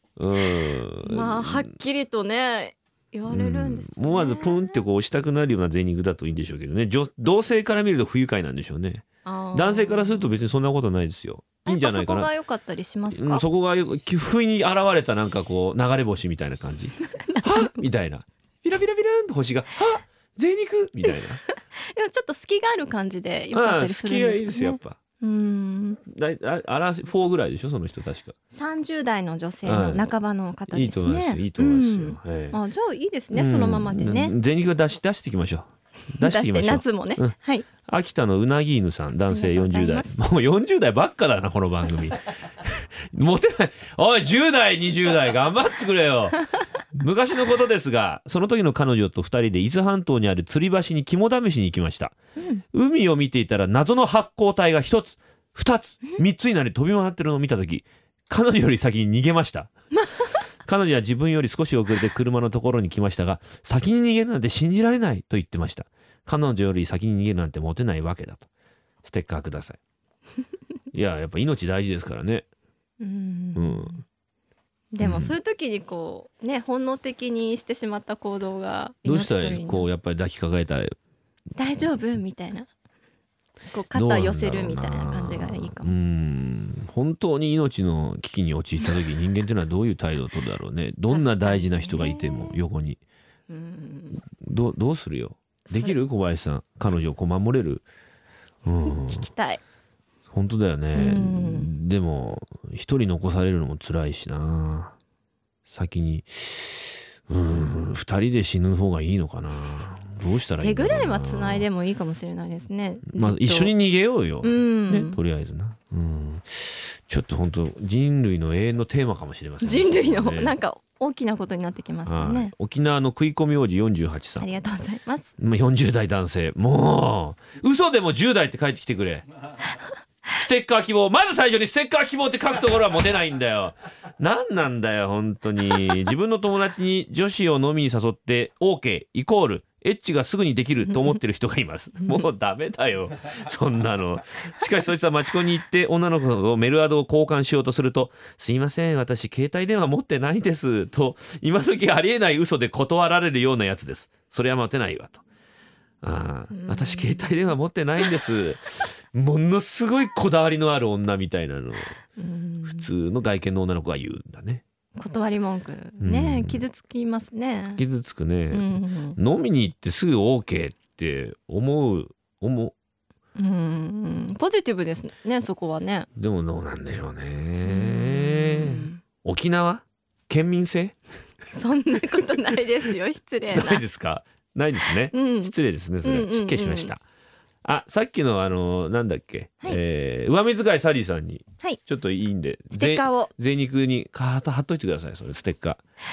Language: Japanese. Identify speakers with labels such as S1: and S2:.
S1: うん
S2: まあはっきりとね言われるんです、ね
S1: 思わずプンってこう押したくなるような贅肉だといいんでしょうけどね女同性から見ると不愉快なんでしょうね
S2: あー
S1: 男性からすると別にそんなことないですよいいんじゃないか
S2: やっぱそこ
S1: な
S2: が良かったりします
S1: う
S2: か
S1: ん、そこがよく不意に現れたなんかこう流れ星みたいな感 じはみたいなピラピラピラーンと星がは贅肉みたいな
S2: でもちょっと隙がある感じで良かったりする
S1: うん
S2: ん
S1: 好きはいい
S2: で
S1: ですす
S2: か
S1: よや
S2: ね
S1: っぱ
S2: うん
S1: だいああら4ぐらいでしょその人確か
S2: 30代の女性の半ばの方
S1: いい
S2: です
S1: と思い
S2: ね
S1: ますよいいと思いますよ、
S2: うん
S1: はい
S2: あじゃあいいですねそのままでね
S1: うん、贅肉を出し出していきましょう出
S2: 出
S1: していきま
S2: して
S1: しょう
S2: 夏もね
S1: うん
S2: はい
S1: 秋田のうなぎ犬さん男性
S2: ありがとうござい
S1: 40代
S2: ます
S1: もう40代ばっかだなこの番組 モテないおい10代20代頑張ってくれよ 昔のことですがその時の彼女と2人で伊豆半島にある吊り橋に肝試しに行きました、
S2: うん
S1: 海を見ていたら謎の発光体が1つ2つ3つになり飛び回ってるのを見た時彼女より先に逃げました 彼女は自分より少し遅れて車のところに来ましたが先に逃げるなんて信じられないと言ってました彼女より先に逃げるなんてモテないわけだとステッカーくださ いいややっぱ命大事ですからねう
S2: う
S1: んん
S2: でもそういう時にこうね本能的にしてしまった行動が
S1: どうした
S2: 命取
S1: ら
S2: りに
S1: こうやっぱり抱きかかえたら
S2: 大丈夫みたいなこう
S1: どうなん
S2: 肩
S1: だろう
S2: 寄せるみたいな感じがいいか
S1: う
S2: も
S1: ん本当に命の危機に陥った時人間というのはどういう態度を取るだろう ねどんな大事な人がいても横に
S2: うん
S1: どうどうするよできる小林さん彼女をこう守れるうん
S2: 聞きたい
S1: 本当だよね、
S2: うん
S1: でも一人残されるのも辛いしな先にうん二人で死ぬ方がいいのかなどうしたらいい
S2: 手
S1: んだ
S2: ぐ
S1: ろう
S2: らいは繋いでもいいかもしれないですね
S1: まあ
S2: ずっと
S1: 一緒に逃げようよ、
S2: うん
S1: ね、とりあえずな、うん、ちょっと本当人類の永遠のテーマかもしれませんね、
S2: 人類の
S1: ね
S2: なんか大きなことになってきました
S1: はい
S2: ね。
S1: 沖縄の食い込み王子48さ
S2: あ
S1: ん
S2: りがとうございます。
S1: まあ40代男性もう嘘でも10代って書いてきてくれステッカー希望まず最初にステッカー希望って書くところはモテないんだよ何なんだよ本当に 自分の友達に女子を飲みに誘って OK イコールエッチがすぐにできると思ってる人がい ますもうダメだよそんなのしかしそいつは町コンに行って女の子とメルアドを交換しようとすると「すいません私携帯電話持ってないです」と今時ありえない嘘で断られるようなやつですそれはモテないわとああ、
S2: うん
S1: 私携帯電話持ってないんです ものすごいこだわりのある女みたいなのを
S2: うん
S1: 普通の外見の女の子が言うんだね
S2: 断り文句ね、
S1: うん
S2: 傷つきますね。
S1: 傷つくね、
S2: うん
S1: 飲みに行ってすぐ OK って思う思う
S2: うんポジティブですねそこはね。
S1: でもどうなんでしょう
S2: う
S1: ね
S2: ん
S1: 沖縄県民性
S2: そんなことないですよ失礼な。
S1: ないですかないですね
S2: うん
S1: 失礼ですねそれ
S2: うんうんうん
S1: 失敬しましたあさっきのあのなんだっけ、
S2: はい
S1: えー上目遣いサリーさんに
S2: はい
S1: ちょっといいんで、
S2: ステッカーを
S1: 贅肉にかはた貼っといてくださいそれステッカ